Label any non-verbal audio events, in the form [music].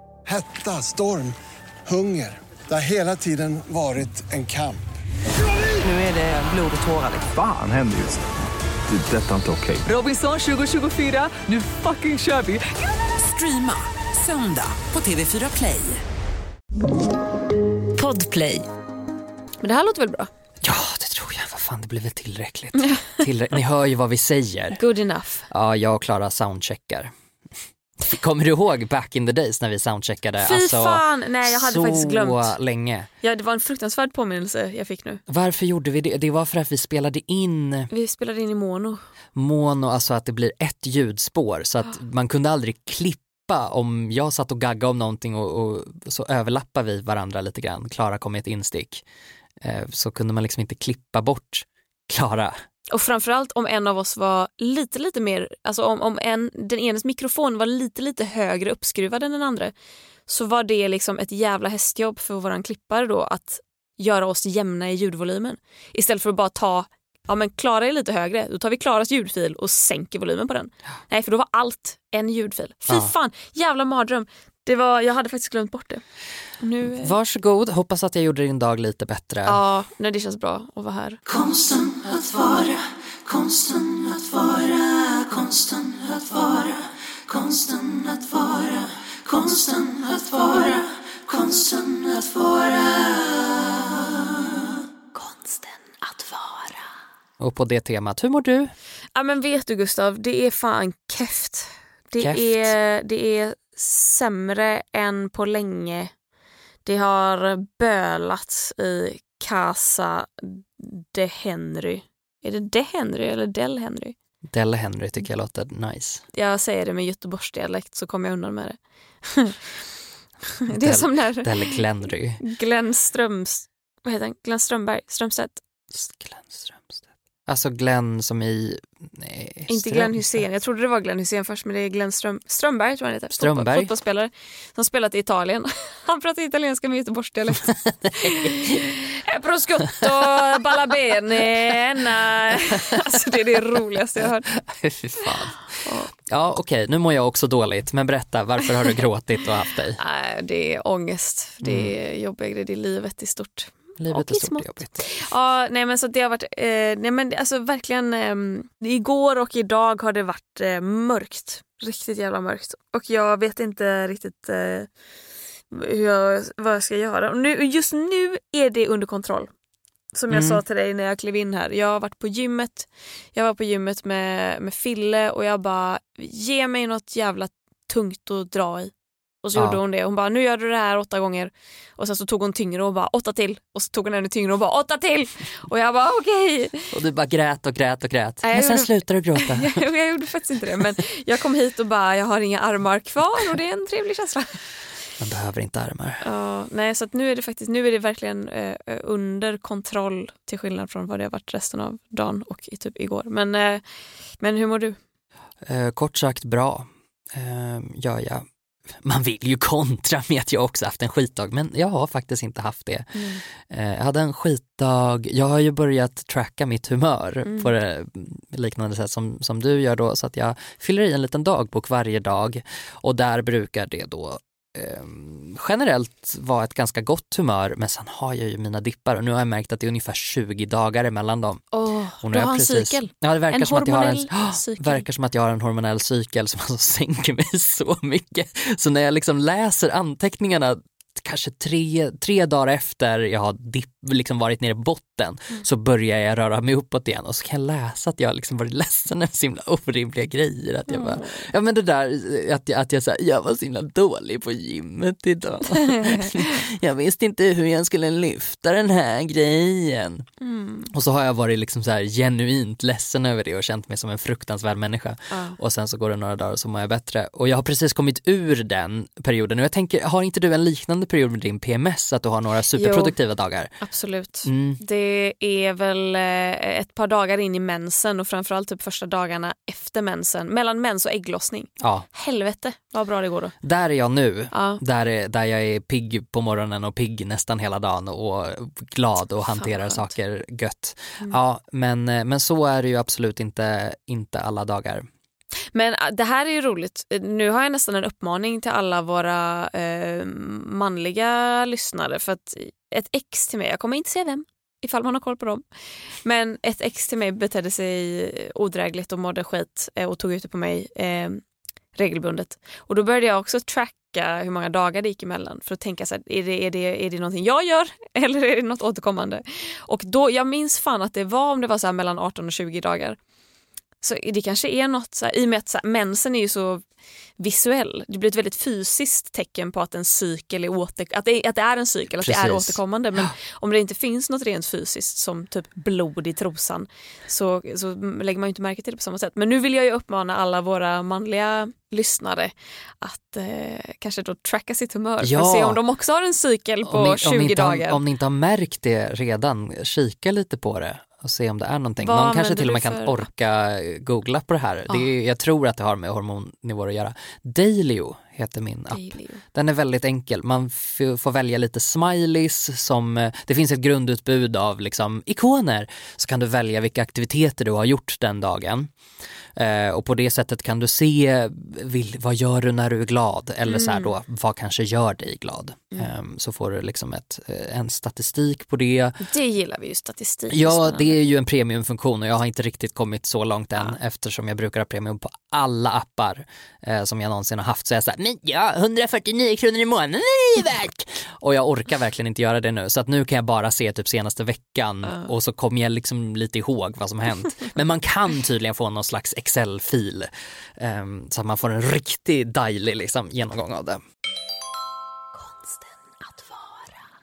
Hetta, storm, hunger. Det har hela tiden varit en kamp. Nu är det blod och tårar. Fan händer just nu. Det. är Detta är inte okej. Robinson 2024, nu fucking kör vi! Streama söndag på TV4 Play. Podplay. Men det här låter väl bra? Ja, det tror jag. Vad fan, det blir väl tillräckligt. Tillrä- Ni hör ju vad vi säger. Good enough. Ja, jag och Klara soundcheckar. Kommer du ihåg back in the days när vi soundcheckade? Fy fan! Nej jag hade så faktiskt glömt. länge. Ja, det var en fruktansvärd påminnelse jag fick nu. Varför gjorde vi det? Det var för att vi spelade in Vi spelade in i mono. mono, alltså att det blir ett ljudspår så att man kunde aldrig klippa om jag satt och gaggade om någonting och, och så överlappar vi varandra lite grann. Klara kom med ett instick. Eh, så kunde man liksom inte klippa bort Klara. Och framförallt om en av oss var lite lite mer, alltså om, om en, den enes mikrofon var lite lite högre uppskruvad än den andra så var det liksom ett jävla hästjobb för våran klippare då att göra oss jämna i ljudvolymen. Istället för att bara ta, ja men Klara är lite högre, då tar vi Klaras ljudfil och sänker volymen på den. Nej för då var allt en ljudfil. Fy Ja. fan, jävla mardröm. Det var, jag hade faktiskt glömt bort det. Nu, eh, Varsågod, hoppas att jag gjorde din dag lite bättre. ja, nej, det känns bra att vara här. Konsten att vara, konsten att vara, konsten att vara, konsten att vara, konsten att vara, konsten att vara. Konsten att vara. Och på det temat, hur mår du? Ja men vet du Gustav, det är fan keft. Det, Keft? Är, det är sämre än på länge. Det har bölats i Casa de Henry. Är det de Henry eller del Henry? Delle Henry tycker jag låter nice. Jag säger det med göteborgsdialekt så kommer jag undan med det. [laughs] det är Del- som när Delle Glenry. Glenn Ströms... Vad heter han? Glenn Strömberg? Strömstedt? Glenn Strömstedt. Alltså Glenn som i... Nej, Inte Glenn. Hussein. Jag trodde det var Glenn Hussein först men det är Glenn Ström, Strömberg tror jag han heter. Strömberg. Fotboll, fotbollsspelare som spelat i Italien. [laughs] Han pratar italienska med göteborgsdialekt. [laughs] Eh, Prosciutto, ballabene, na. [laughs] Alltså det är det roligaste jag har hört. Fy fan. Ja okej, nu mår jag också dåligt men berätta varför har du gråtit och haft dig? Det är ångest. Det är jobbiga grejer. Det är livet i stort. Livet Och är stort och jobbigt. Ja, nej men så det har varit, eh, nej men alltså verkligen, eh, igår och idag har det varit eh, mörkt. Riktigt jävla mörkt. Och jag vet inte riktigt eh, hur jag, vad jag ska göra. Och nu, just nu är det under kontroll. Som jag Mm. sa till dig när jag klev in här. Jag har varit på gymmet. Jag var på gymmet med, med Fille och jag bara, ge mig något jävla tungt att dra i. Och så Ja. gjorde hon det. Hon bara, nu gör du det här åtta gånger. Och sen så tog hon tyngre och bara, åtta till. Och så tog hon ännu tyngre och bara, åtta till. Och jag bara, okej. Och du bara grät och grät och grät. Nej, men sen gjorde- slutar du gråta. [laughs] jag, jag gjorde faktiskt inte det. Men jag kom hit och bara, jag har inga armar kvar och det är en trevlig känsla. Man behöver inte armar. Ja, nej, så nu är det faktiskt, nu är det verkligen eh, under kontroll till skillnad från vad det har varit resten av dagen och i typ igår. Men, eh, men hur mår du? Eh, kort sagt bra, eh, gör jag. Man vill ju kontra med att jag också haft en skitdag men jag har faktiskt inte haft det. Eh, jag hade en skitdag, jag har ju börjat tracka mitt humör Mm. på liknande sätt som, som du gör då så att jag fyller i en liten dagbok varje dag och där brukar det då eh, generellt vara ett ganska gott humör men sen har jag ju mina dippar och nu har jag märkt att det är ungefär 20 dagar emellan dem. Oh, Och nu du jag har en precis- cykel. Ja, det verkar En som att jag har en, cykel. verkar som att jag har en hormonell cykel som alltså [laughs] sänker mig så mycket. Så när jag liksom läser anteckningarna kanske tre, tre dagar efter jag har dipp, liksom varit nere i botten Mm. så börjar jag röra mig uppåt igen och så kan jag läsa att jag liksom varit ledsen över så himla orimliga grejer. Att jag, bara, Mm. ja, men det där att jag, att jag, så här, jag var så himla dålig på gymmet idag. [laughs] jag visste inte hur jag skulle lyfta den här grejen. Mm. Och så har jag varit liksom så här genuint ledsen över det och känt mig som en fruktansvärd människa. Ja. Och sen så går det några dagar och så mår jag bättre. Och jag har precis kommit ur den perioden och jag tänker, har inte du en liknande period med din PMS? Att du har några superproduktiva dagar? Absolut. Mm. Det är väl eh, ett par dagar in i mensen och framförallt typ första dagarna efter mensen. Mellan mens och ägglossning. Ja, Helvete vad bra det går då. där är jag nu. Ja. Där, är, där jag är pigg på morgonen och pigg nästan hela dagen och glad och hanterar skönt. saker gött. Ja, men, men så är det ju absolut inte, inte alla dagar. Men äh, det här är ju roligt. Nu har jag nästan en uppmaning till alla våra eh, manliga lyssnare. För att ett ex till mig, jag kommer inte säga vem ifall man har koll på dem. Men ett ex till mig betedde sig odrägligt och mådde skit eh, och tog ut det på mig eh, regelbundet. Och då började jag också tracka hur många dagar det gick emellan för att tänka så här, är det, är det, är det någonting jag gör [laughs] eller är det något återkommande? Och då, jag minns fan att det var om det var så här mellan 18 och 20 dagar. Så det kanske är något, så här, i och med att så här, mensen är ju så visuell, det blir ett väldigt fysiskt tecken på att en cykel är, åter, att det, att det är en cykel, att det är Precis. återkommande. Men om det inte finns något rent fysiskt som typ blod i trosan så, så lägger man ju inte märke till det på samma sätt. Men nu vill jag ju uppmana alla våra manliga lyssnare att eh, kanske då tracka sitt humör för Ja. att se om de också har en cykel på ni, 20 om, dagar. har, om ni inte har märkt det redan, kika lite på det och se om det är någonting. Vad Någon kanske till och med du kan för- orka googla på det här. Det är, jag tror att det har med hormonnivåer att göra. Dailyo heter min app. Den är väldigt enkel. Man får välja lite smileys som, eh, det finns ett grundutbud av liksom ikoner. Så kan du välja vilka aktiviteter du har gjort den dagen. Eh, och på det sättet kan du se vill, vad gör du när du är glad eller så här då, vad kanske gör dig glad. Eh, så får du liksom ett, eh, en statistik på det. Det gillar vi ju, statistik. Ja, det är ju en premiumfunktion och jag har inte riktigt kommit så långt än eftersom jag brukar ha premium på alla appar eh, som jag någonsin har haft. Så jag säger men ja, 149 kronor i månaden är det värt. Och jag orkar verkligen inte göra det nu så att nu kan jag bara se typ senaste veckan och så kommer jag liksom lite ihåg vad som hänt. [laughs] Men man kan tydligen få någon slags Excel-fil eh, så att man får en riktig daily liksom, genomgång av det.